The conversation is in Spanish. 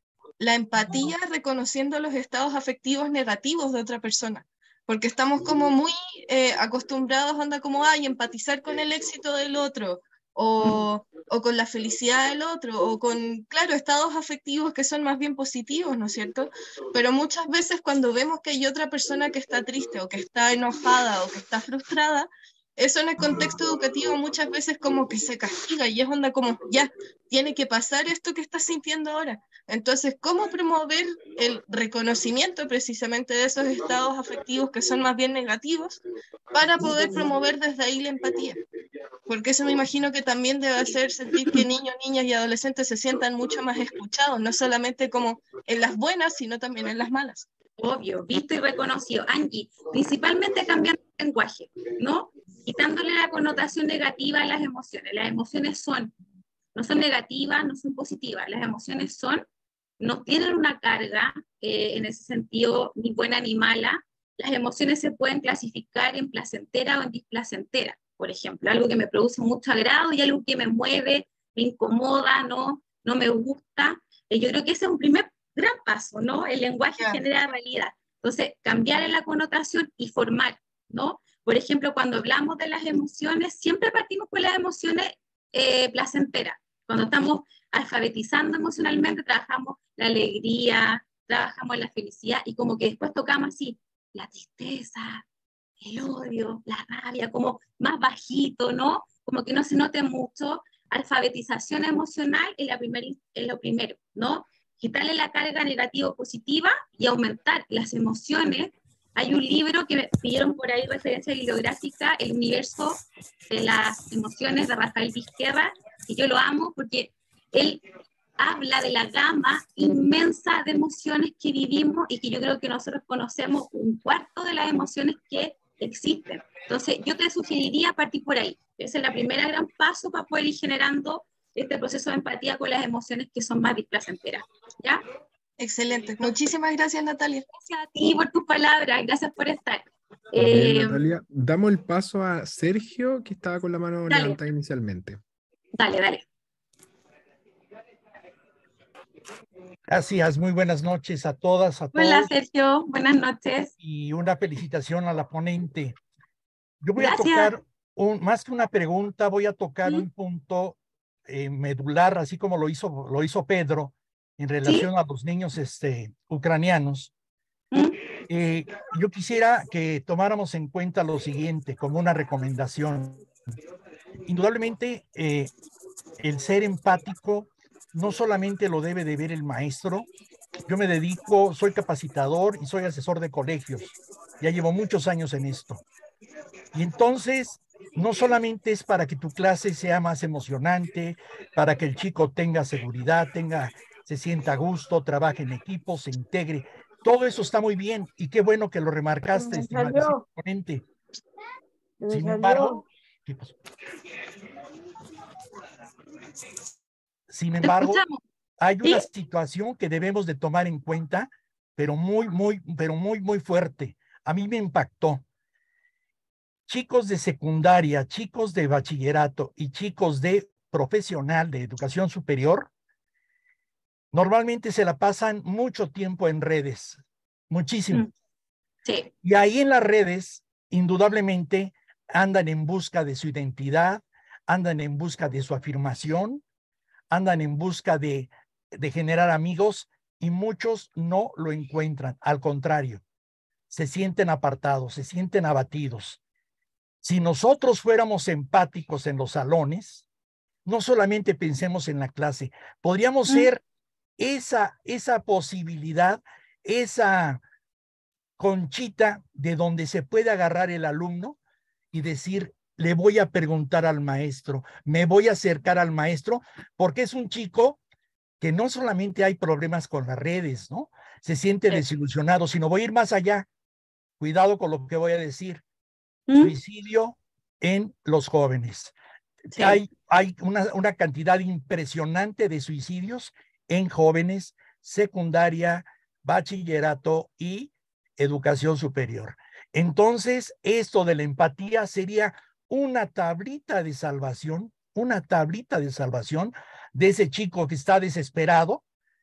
la empatía reconociendo los estados afectivos negativos de otra persona porque estamos como muy eh, acostumbrados, anda como, ay, empatizar con el éxito del otro, o, o, con la felicidad del otro, o con, claro, estados afectivos que son más bien positivos, ¿no es cierto? Pero muchas veces cuando vemos que hay otra persona que está triste, o que está enojada, o que está frustrada, eso en el contexto educativo muchas veces como que se castiga y es onda como, ya, tiene que pasar esto que estás sintiendo ahora. Entonces, ¿cómo promover el reconocimiento precisamente de esos estados afectivos que son más bien negativos para poder promover desde ahí la empatía? Porque eso me imagino que también debe hacer sentir que niños, niñas y adolescentes se sientan mucho más escuchados, no solamente como en las buenas, sino también en las malas. Obvio, visto y reconocido. Angie, principalmente cambiando el lenguaje, ¿no? Quitándole la connotación negativa a las emociones. Las emociones son, no son negativas, no son positivas, las emociones son, no tienen una carga eh, en ese sentido ni buena ni mala. Las emociones se pueden clasificar en placentera o en displacentera, por ejemplo, algo que me produce mucho agrado y algo que me mueve, me incomoda, no, no me gusta. Eh, yo creo que ese es un primer gran paso, ¿no? El lenguaje genera realidad. Entonces, cambiar en la connotación y formar, ¿no? Por ejemplo, cuando hablamos de las emociones, siempre partimos con las emociones eh, placenteras. Cuando estamos alfabetizando emocionalmente, trabajamos la alegría, trabajamos la felicidad y como que después tocamos así la tristeza, el odio, la rabia, como más bajito, ¿no? Como que no se note mucho. Alfabetización emocional es, la primer, es lo primero, ¿no? Quitarle la carga negativa positiva y aumentar las emociones hay un libro que pidieron por ahí referencia bibliográfica, El universo de las emociones de Rafael Vizquerra, y yo lo amo porque él habla de la gama inmensa de emociones que vivimos y que yo creo que nosotros conocemos un cuarto de las emociones que existen. Entonces, yo te sugeriría partir por ahí. Ese es el primer gran paso para poder ir generando este proceso de empatía con las emociones que son más displacenteras. ¿Ya? Excelente. Muchísimas gracias, Natalia. Gracias a ti por tus palabras. Gracias por estar. Eh, Natalia, damos el paso a Sergio, que estaba con la mano levantada inicialmente. Dale, dale. Gracias, muy buenas noches a todas, a todos. Hola, Sergio, buenas noches. Y una felicitación a la ponente. Yo voy a tocar, un, más que una pregunta, voy a tocar un punto eh, medular, así como lo hizo, lo hizo Pedro, en relación a los niños este, ucranianos, ¿Mm? eh, yo quisiera que tomáramos en cuenta lo siguiente como una recomendación. Indudablemente, eh, el ser empático no solamente lo debe de ver el maestro, yo me dedico, soy capacitador y soy asesor de colegios, ya llevo muchos años en esto. Y entonces, no solamente es para que tu clase sea más emocionante, para que el chico tenga seguridad, tenga se sienta a gusto, trabaje en equipo, se integre. Todo eso está muy bien y qué bueno que lo remarcaste, estimado ponente. Sin embargo, Sin embargo, hay una situación que debemos de tomar en cuenta, pero muy, muy, pero muy, muy fuerte. A mí me impactó. Chicos de secundaria, chicos de bachillerato y chicos de profesional de educación superior normalmente se la pasan mucho tiempo en redes, muchísimo. Mm, sí. Y ahí en las redes, indudablemente, andan en busca de su identidad, andan en busca de su afirmación, andan en busca de, de generar amigos y muchos no lo encuentran. Al contrario, se sienten apartados, se sienten abatidos. Si nosotros fuéramos empáticos en los salones, no solamente pensemos en la clase, podríamos mm. ser esa, esa posibilidad, esa conchita de donde se puede agarrar el alumno y decir, le voy a preguntar al maestro, me voy a acercar al maestro, porque es un chico que no solamente hay problemas con las redes, ¿no? Se siente desilusionado, sino voy a ir más allá. Cuidado con lo que voy a decir. ¿Mm? Suicidio en los jóvenes. Hay, hay una, una cantidad impresionante de suicidios en jóvenes, secundaria, bachillerato y educación superior. Entonces, esto de la empatía sería una tablita de salvación, una tablita de salvación de ese chico que está desesperado,